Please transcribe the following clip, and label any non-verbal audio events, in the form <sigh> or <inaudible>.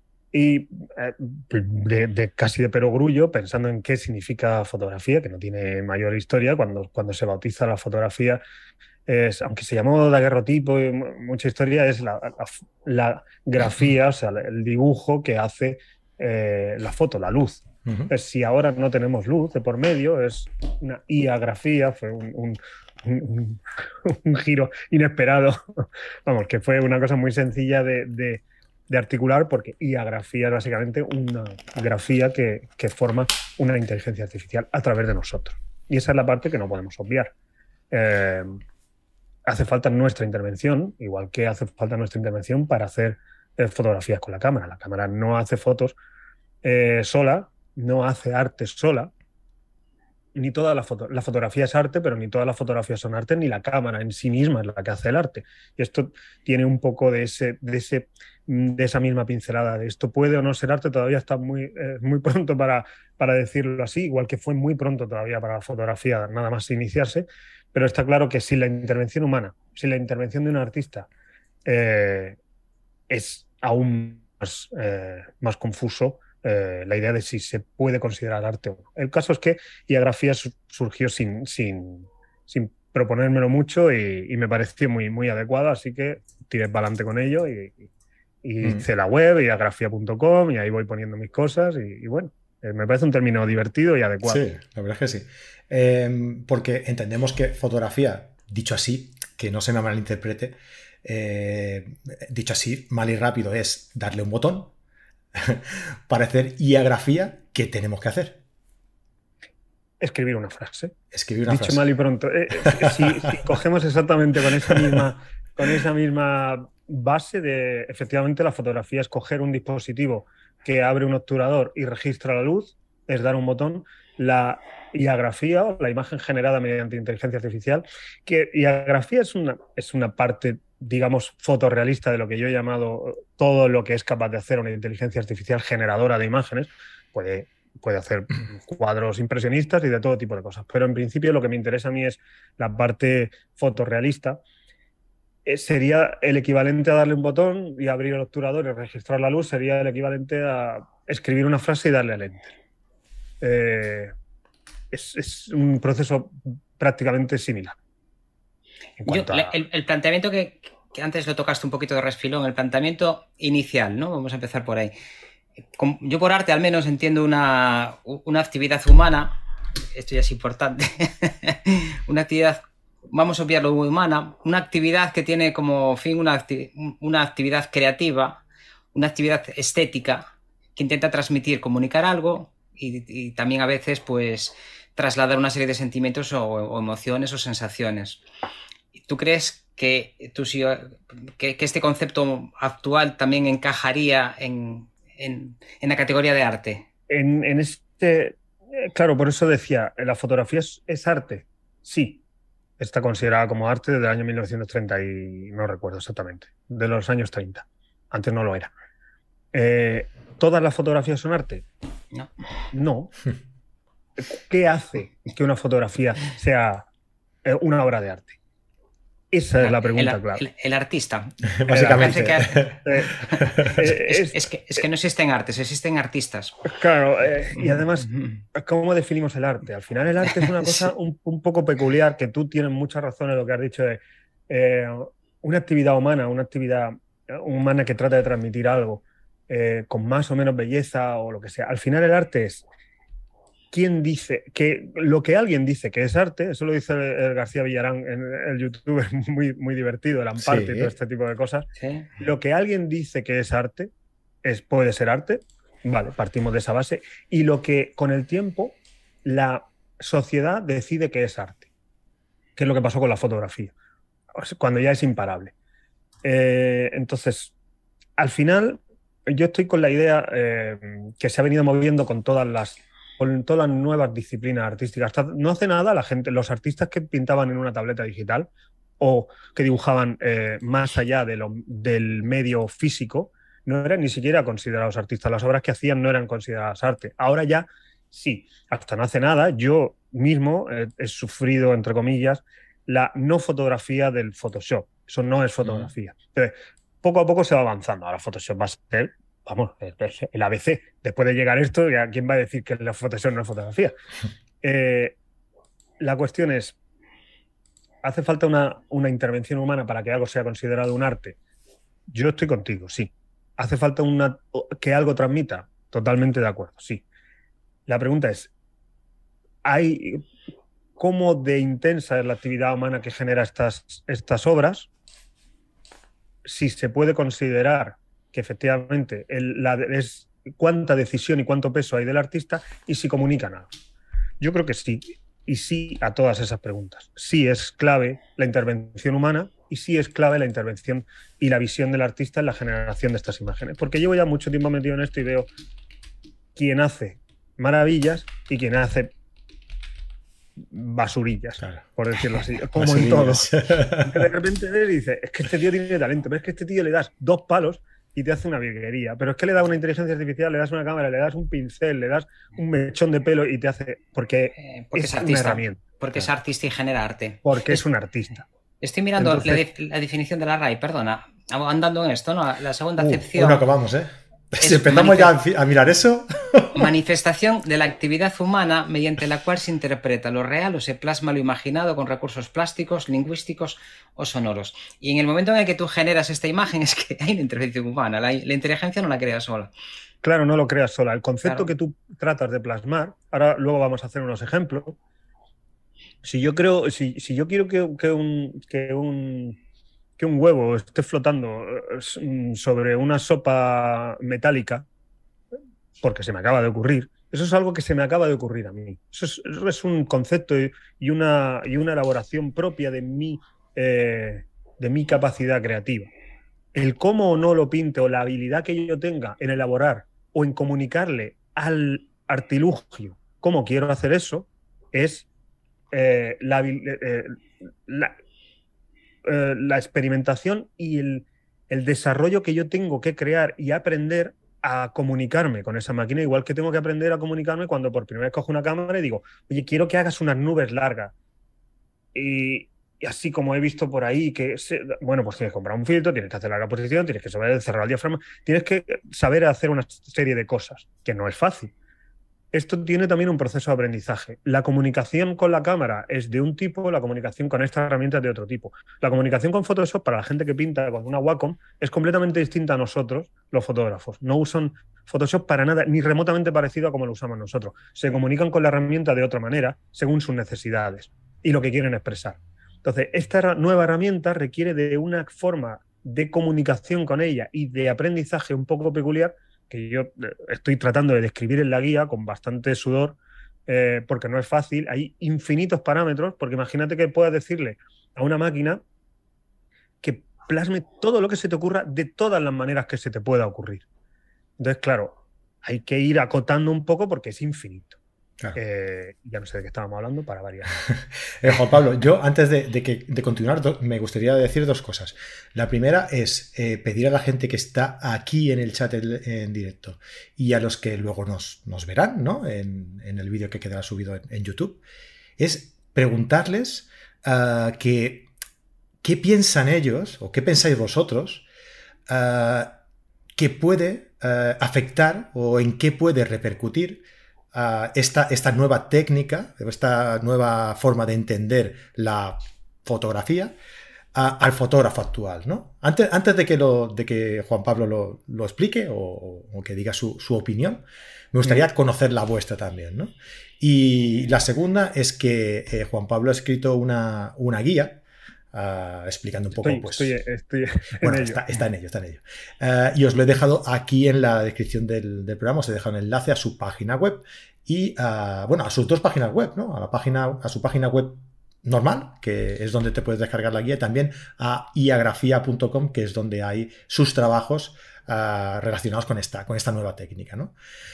y eh, de, casi de perogrullo, pensando en qué significa fotografía, que no tiene mayor historia, cuando, cuando se bautiza la fotografía, es, aunque se llamó daguerrotipo y mucha historia, es la, la, grafía, o sea, el dibujo que hace eh, la foto, la luz. si ahora no tenemos luz de por medio, es una iagráfica fue un, un, un, giro inesperado, <laughs> vamos, que fue una cosa muy sencilla de de articular, porque IA-grafía es básicamente una grafía que, forma una inteligencia artificial a través de nosotros. Y esa es la parte que no podemos obviar. Eh, hace falta nuestra intervención, igual que hace falta nuestra intervención para hacer eh, fotografías con la cámara. La cámara no hace fotos eh, sola, no hace arte sola, ni toda la, foto, la fotografía es arte, pero ni todas las fotografías son arte, ni la cámara en sí misma es la que hace el arte. Y esto tiene un poco de, ese, de, esa misma pincelada. Esto puede o no ser arte, todavía está muy, eh, muy <laughs> pronto para, para decirlo así, igual que fue muy pronto todavía para la fotografía, nada más iniciarse. Pero está claro que si la intervención humana, si la intervención de un artista eh, es aún más, eh, más confuso, eh, la idea de si se puede considerar arte o no. El caso es que Iagrafía surgió sin, sin, sin proponérmelo mucho y, me pareció muy, muy adecuado, así que tiré para adelante con ello y, Y mm. hice la web, y grafía.com, y ahí voy poniendo mis cosas, y, bueno, eh, me parece un término divertido y adecuado. Sí, la verdad es que sí. Em, porque entendemos que fotografía, dicho así, que no se me malinterprete, eh, dicho así, mal y rápido, es darle un botón <laughs> para hacer iagrafía, ¿qué tenemos que hacer? Escribir una frase. Escribir una Dicho mal y pronto. Eh, si, cogemos exactamente con esa misma, con esa misma base de, efectivamente, la fotografía es coger un dispositivo que abre un obturador y registra la luz, es dar un botón. La iagrafía o la imagen generada mediante inteligencia artificial, que iagrafía es una, es una parte, digamos, fotorrealista de lo que yo he llamado todo lo que es capaz de hacer una inteligencia artificial generadora de imágenes. Puede, puede hacer cuadros impresionistas y de todo tipo de cosas. Pero en principio lo que me interesa a mí es la parte fotorrealista sería el equivalente a darle un botón y abrir el obturador y registrar la luz, sería el equivalente a escribir una frase y darle al enter. Eh, es, un proceso prácticamente similar. el, planteamiento que, antes lo tocaste un poquito de resfilón, el planteamiento inicial, ¿no? Vamos a empezar por ahí. Yo por arte al menos entiendo una, una actividad humana, esto ya es importante, <laughs> una actividad vamos a obviar lo humana, una actividad que tiene como fin una, una actividad creativa, una actividad estética, que intenta transmitir, comunicar algo y, también a veces pues trasladar una serie de sentimientos o, emociones o sensaciones. ¿Tú crees que, tú, que, que, este concepto actual también encajaría en, en, en la categoría de arte? En, en, este, claro, por eso decía, ¿la fotografía es, es arte? Sí, está considerada como arte desde el año 1930 y no recuerdo exactamente, de los años 30. Antes no lo era. Eh, ¿Todas las fotografías son arte? No. No. <laughs> ¿Qué hace que una fotografía sea eh, una obra de arte? Esa es la pregunta clave. El, artista. <laughs> Básicamente. Eh, <laughs> es, que, es, que, no existen artes, existen artistas. Claro, eh, y además, ¿cómo definimos el arte? Al final el arte es una <laughs> cosa un, poco peculiar, que tú tienes mucha razón en lo que has dicho de eh, una actividad humana, una actividad humana que trata de transmitir algo con más o menos belleza o lo que sea. Al final el arte es quién dice que lo que alguien dice que es arte, eso lo dice el, García Villarán en el YouTube, <laughs> es muy, muy divertido, el amparte y todo este tipo de cosas. Lo que alguien dice que es arte, es, puede ser arte, vale, partimos de esa base, y lo que con el tiempo la sociedad decide que es arte, que es lo que pasó con la fotografía, cuando ya es imparable. Eh, entonces, al final, yo estoy con la idea eh, que se ha venido moviendo con todas las con todas las nuevas disciplinas artísticas. No hace nada la gente, los artistas que pintaban en una tableta digital o que dibujaban eh, más allá de lo, del medio físico, no eran ni siquiera considerados artistas. Las obras que hacían no eran consideradas arte. Ahora ya sí, hasta no hace nada, yo mismo he sufrido, entre comillas, la no fotografía del Photoshop. Eso no es fotografía. Entonces, poco a poco se va avanzando. Ahora Photoshop va a ser vamos, el ABC. Después de llegar esto, ¿quién va a decir que la fotografía no es fotografía? Eh, la cuestión es, ¿hace falta una, una, intervención humana para que algo sea considerado un arte? Yo estoy contigo, sí. ¿Hace falta una, que algo transmita? Totalmente de acuerdo, sí. La pregunta es, ¿hay cómo de intensa es la actividad humana que genera estas, estas obras? Si se puede considerar que efectivamente es cuánta decisión y cuánto peso hay del artista y si comunican algo. Yo creo que sí, y sí a todas esas preguntas. Sí es clave la intervención humana y sí es clave la intervención y la visión del artista en la generación de estas imágenes. Porque llevo ya mucho tiempo metido en esto y veo quién hace maravillas y quién hace basurillas, por decirlo así, <laughs> como en todo. de repente ves y dices, es que este tío tiene talento, pero es que este tío le das dos palos y te hace una virguería. Pero es que le da una inteligencia artificial, le das una cámara, le das un pincel, le das un mechón de pelo y te hace. Porque, eh, es, artista. Porque es artista y genera arte. Porque es, un artista. Estoy mirando la, definición de la RAI, perdona, andando en esto, ¿no? La segunda uh, acepción. Bueno, acabamos, ¿eh? Si empezamos ya a mirar eso. <laughs> manifestación de la actividad humana mediante la cual se interpreta lo real o se plasma lo imaginado con recursos plásticos, lingüísticos o sonoros. Y en el momento en el que tú generas esta imagen <laughs> es que hay una intervención humana, la, inteligencia no la crea sola. Claro, no lo creas sola. El concepto que tú tratas de plasmar, ahora luego vamos a hacer unos ejemplos. Si yo creo, si, yo quiero que, un, que un que un huevo esté flotando eh, sobre una sopa metálica, porque se me acaba de ocurrir, eso es algo que se me acaba de ocurrir a mí. Eso es, un concepto y una, y una elaboración propia de mi, eh, de mi capacidad creativa. El cómo o no lo pinte o la habilidad que yo tenga en elaborar o en comunicarle al artilugio cómo quiero hacer eso es eh, la, la experimentación y el, desarrollo que yo tengo que crear y aprender a comunicarme con esa máquina, igual que tengo que aprender a comunicarme cuando por primera vez cojo una cámara y digo, oye, quiero que hagas unas nubes largas. Y, así como he visto por ahí que, bueno, pues tienes que comprar un filtro, tienes que hacer la posición, tienes que saber cerrar el diafragma, tienes que saber hacer una serie de cosas, que no es fácil esto tiene también un proceso de aprendizaje. La comunicación con la cámara es de un tipo, la comunicación con esta herramienta es de otro tipo. La comunicación con Photoshop para la gente que pinta con una Wacom es completamente distinta a nosotros, los fotógrafos. No usan Photoshop para nada, ni remotamente parecido a como lo usamos nosotros. Se comunican con la herramienta de otra manera, según sus necesidades y lo que quieren expresar. Entonces, esta nueva herramienta requiere de una forma de comunicación con ella y de aprendizaje un poco peculiar que yo eh, estoy tratando de describir en la guía con bastante sudor, eh, porque no es fácil. Hay infinitos parámetros, porque imagínate que puedas decirle a una máquina que plasme todo lo que se te ocurra de todas las maneras que se te pueda ocurrir. Entonces, claro, hay que ir acotando un poco porque es infinito. Eh, ya no sé de qué estábamos hablando para variar. <laughs> Eh, Juan Pablo, yo antes de, continuar me gustaría decir dos cosas. La primera es eh, pedir a la gente que está aquí en el chat en, directo y a los que luego nos, verán ¿no? en, el vídeo que quedará subido en, YouTube, es preguntarles ah, que, qué piensan ellos o qué pensáis vosotros ah, que puede ah, afectar o en qué puede repercutir esta, esta nueva técnica, esta nueva forma de entender la fotografía al fotógrafo actual. ¿no? Antes, antes de, que lo, de que Juan Pablo lo, explique o, que diga su, opinión, me gustaría mm. conocer la vuestra también. ¿no? Y la segunda es que eh, Juan Pablo ha escrito una, una guía Ah, explicando un poco. pues, estoy, <laughs> bueno, Está, en ello, está en ello. Ah, y os lo he dejado aquí en la descripción del, programa, os he dejado un enlace a su página web y a, bueno, a sus dos páginas web, ¿no? A la página, a su página web normal, que es donde te puedes descargar la guía, y también a iagrafía.com, que es donde hay sus trabajos ah, relacionados con esta, con esta nueva técnica, ¿no?